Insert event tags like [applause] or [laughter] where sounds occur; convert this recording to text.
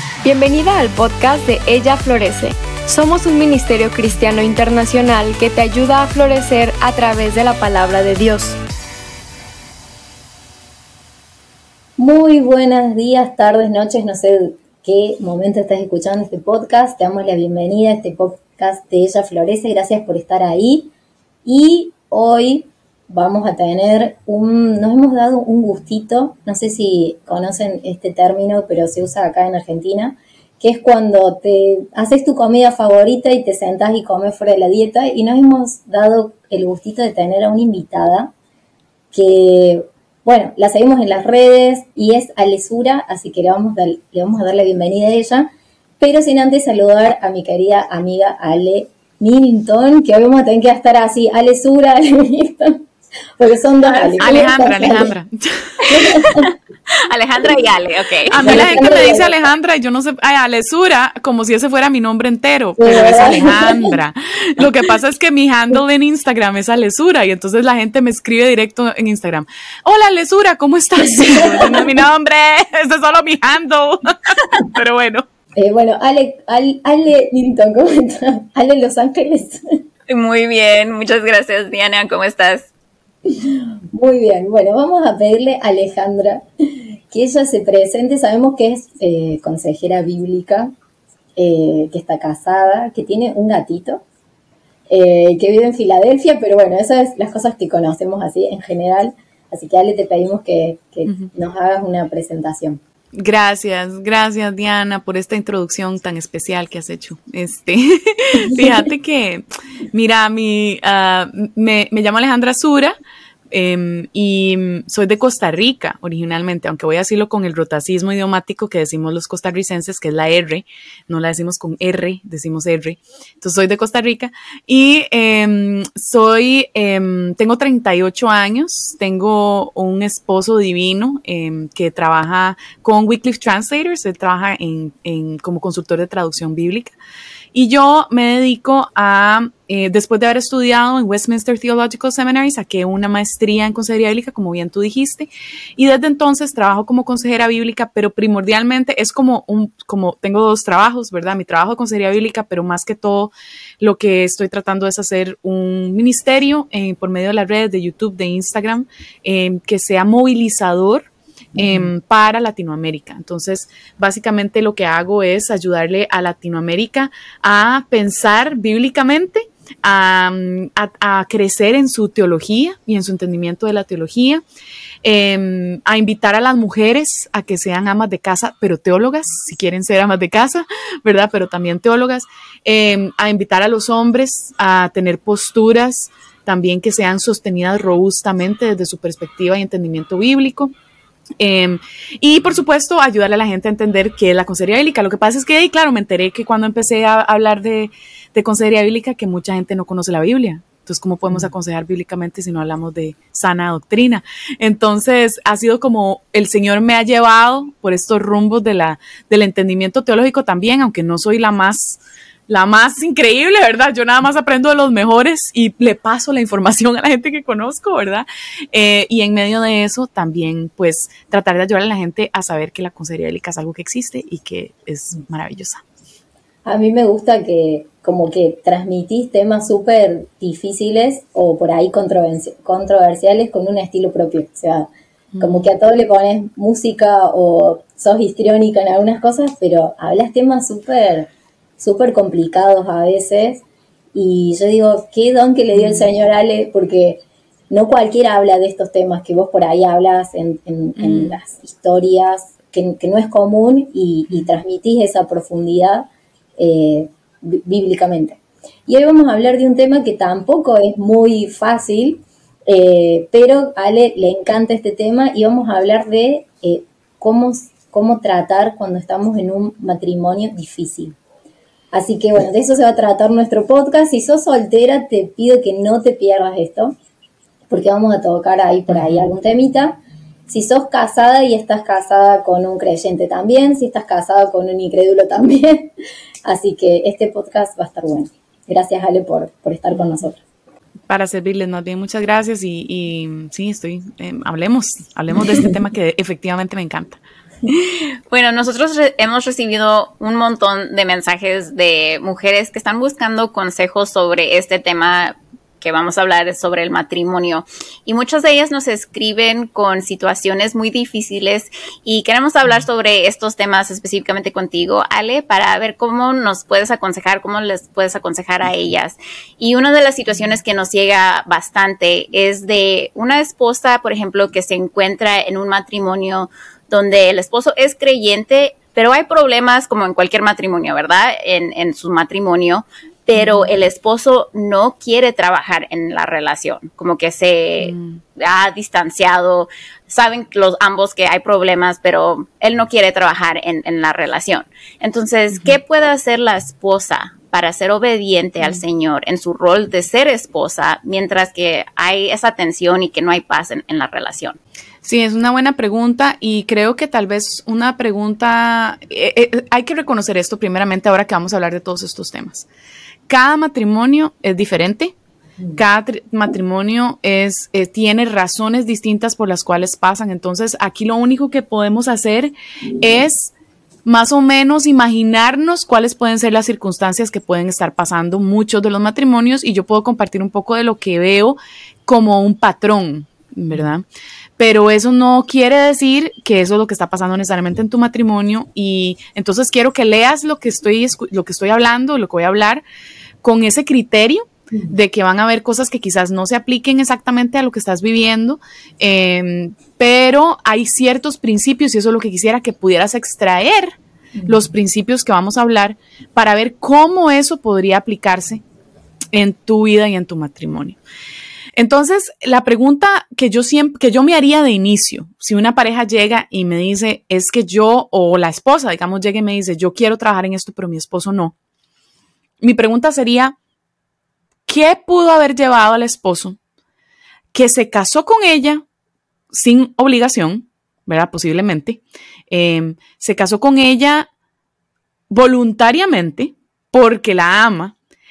Bienvenida al podcast de Ella Florece. Somos un ministerio cristiano internacional que te ayuda a florecer a través de la palabra de Dios. Muy buenos días, tardes, noches, no sé qué momento estás escuchando este podcast. Te damos la bienvenida a este podcast de Ella Florece. Gracias por estar ahí. Y hoy vamos a tener un, nos hemos dado un gustito, no sé si conocen este término, pero se usa acá en Argentina, que es cuando te haces tu comida favorita y te sentas y comes fuera de la dieta y nos hemos dado el gustito de tener a una invitada que, bueno, la seguimos en las redes y es Alesura, así que le vamos, a, le vamos a dar la bienvenida a ella, pero sin antes saludar a mi querida amiga Ale Milton, que hoy vamos a tener que estar así, Alesura, [laughs] Ale Milton. Porque son dos Ale. Alejandra, Alejandra. [laughs] [laughs] Alejandra y Ale, ok. A mí la gente me dice Alejandra y yo no sé, ay, Alesura, como si ese fuera mi nombre entero, pero es Alejandra. [laughs] Lo que pasa es que mi handle en Instagram es Alesura y entonces la gente me escribe directo en Instagram. Hola Alesura, ¿cómo estás? no es mi nombre, ese es solo mi handle. pero bueno. Eh, bueno, Ale, Ale, Ale ¿cómo estás? Ale Los Ángeles. Muy bien, muchas gracias Diana, ¿cómo estás? Muy bien, bueno, vamos a pedirle a Alejandra que ella se presente. Sabemos que es eh, consejera bíblica, eh, que está casada, que tiene un gatito, eh, que vive en Filadelfia, pero bueno, esas son las cosas que conocemos así en general. Así que Ale, te pedimos que, nos hagas una presentación. Gracias, gracias Diana por esta introducción tan especial que has hecho. Este, [laughs] fíjate que, mira, mi, uh, me, me llamo Alejandra Sura, Em, y soy de Costa Rica originalmente, aunque voy a decirlo con el rotacismo idiomático que decimos los costarricenses, que es la R, no la decimos con R, decimos R. Entonces soy de Costa Rica y em, soy, em, tengo 38 años, tengo un esposo divino que trabaja con Wycliffe Translators, él trabaja en, en, como consultor de traducción bíblica. Y yo me dedico a, eh, después de haber estudiado en Westminster Theological Seminary, saqué una maestría en consejería bíblica, como bien tú dijiste, y desde entonces trabajo como consejera bíblica, pero primordialmente es como un, como tengo dos trabajos, ¿verdad? Mi trabajo de consejería bíblica, pero más que todo lo que estoy tratando es hacer un ministerio eh, por medio de las redes de YouTube, de Instagram, eh, que sea movilizador Em, para Latinoamérica. Entonces, básicamente lo que hago es ayudarle a Latinoamérica a pensar bíblicamente, a, crecer en su teología y en su entendimiento de la teología, em, a invitar a las mujeres a que sean amas de casa, pero teólogas, si quieren ser amas de casa, [laughs] ¿verdad? Pero también teólogas, em, a invitar a los hombres a tener posturas también que sean sostenidas robustamente desde su perspectiva y entendimiento bíblico. Em, y por supuesto, ayudarle a la gente a entender qué es la consejería bíblica. Lo que pasa es que, claro, me enteré que cuando empecé a hablar de, de consejería bíblica, que mucha gente no conoce la Biblia. Entonces, ¿cómo podemos aconsejar bíblicamente si no hablamos de sana doctrina? Entonces, ha sido como el Señor me ha llevado por estos rumbos de la, del entendimiento teológico también, aunque no soy la más la más increíble, ¿verdad? Yo nada más aprendo de los mejores y le paso la información a la gente que conozco, ¿verdad? Eh, y en medio de eso también, pues, tratar de ayudar a la gente a saber que la consejería bíblica es algo que existe y que es maravillosa. A mí me gusta que como que transmitís temas súper difíciles o por ahí controversiales con un estilo propio. O sea, como que a todo le pones música o sos histriónica en algunas cosas, pero hablas temas súper súper complicados a veces. Y yo digo, qué don que le dio el mm. señor Ale, porque no cualquiera habla de estos temas que vos por ahí hablas en, mm. las historias, que, no es común y, transmitís esa profundidad eh, bíblicamente. Y hoy vamos a hablar de un tema que tampoco es muy fácil, eh, pero a Ale le encanta este tema y vamos a hablar de eh, cómo, cómo tratar cuando estamos en un matrimonio difícil. Así que bueno, de eso se va a tratar nuestro podcast. Si sos soltera, te pido que no te pierdas esto, porque vamos a tocar ahí por ahí algún temita. Si sos casada y estás casada con un creyente también, si estás casada con un incrédulo también. [laughs] Así que este podcast va a estar bueno. Gracias Ale por, por estar con nosotros. Para servirles, más bien, muchas gracias y, sí, estoy, em, hablemos, hablemos de este [laughs] tema que efectivamente me encanta. [laughs] Bueno, nosotros hemos recibido un montón de mensajes de mujeres que están buscando consejos sobre este tema que vamos a hablar sobre el matrimonio. Y muchas de ellas nos escriben con situaciones muy difíciles y queremos hablar sobre estos temas específicamente contigo, Ale, para ver cómo nos puedes aconsejar, cómo les puedes aconsejar a ellas. Y una de las situaciones que nos llega bastante es de una esposa, por ejemplo, que se encuentra en un matrimonio donde el esposo es creyente, pero hay problemas como en cualquier matrimonio, ¿verdad? En, en su matrimonio, pero el esposo no quiere trabajar en la relación, como que se mm. ha distanciado, saben los ambos que hay problemas, pero él no quiere trabajar en, la relación. Entonces, ¿qué puede hacer la esposa para ser obediente al Señor en su rol de ser esposa mientras que hay esa tensión y que no hay paz en, la relación? Sí, es una buena pregunta y creo que tal vez una pregunta, eh, eh, hay que reconocer esto primeramente ahora que vamos a hablar de todos estos temas cada matrimonio es diferente. Cada matrimonio es, eh, tiene razones distintas por las cuales pasan. Entonces, aquí lo único que podemos hacer es más o menos imaginarnos cuáles pueden ser las circunstancias que pueden estar pasando muchos de los matrimonios y yo puedo compartir un poco de lo que veo como un patrón, ¿verdad? Pero eso no quiere decir que eso es lo que está pasando necesariamente en tu matrimonio y entonces quiero que leas lo que estoy, lo que estoy hablando, lo que voy a hablar con ese criterio de que van a haber cosas que quizás no se apliquen exactamente a lo que estás viviendo, em, pero hay ciertos principios y eso es lo que quisiera que pudieras extraer los principios que vamos a hablar para ver cómo eso podría aplicarse en tu vida y en tu matrimonio. Entonces, la pregunta que yo siempre, que yo me haría de inicio, si una pareja llega y me dice, es que yo, o la esposa, digamos, llega y me dice, yo quiero trabajar en esto, pero mi esposo no, mi pregunta sería, ¿qué pudo haber llevado al esposo que se casó con ella sin obligación, ¿verdad? Posiblemente. Em, se casó con ella voluntariamente porque la ama.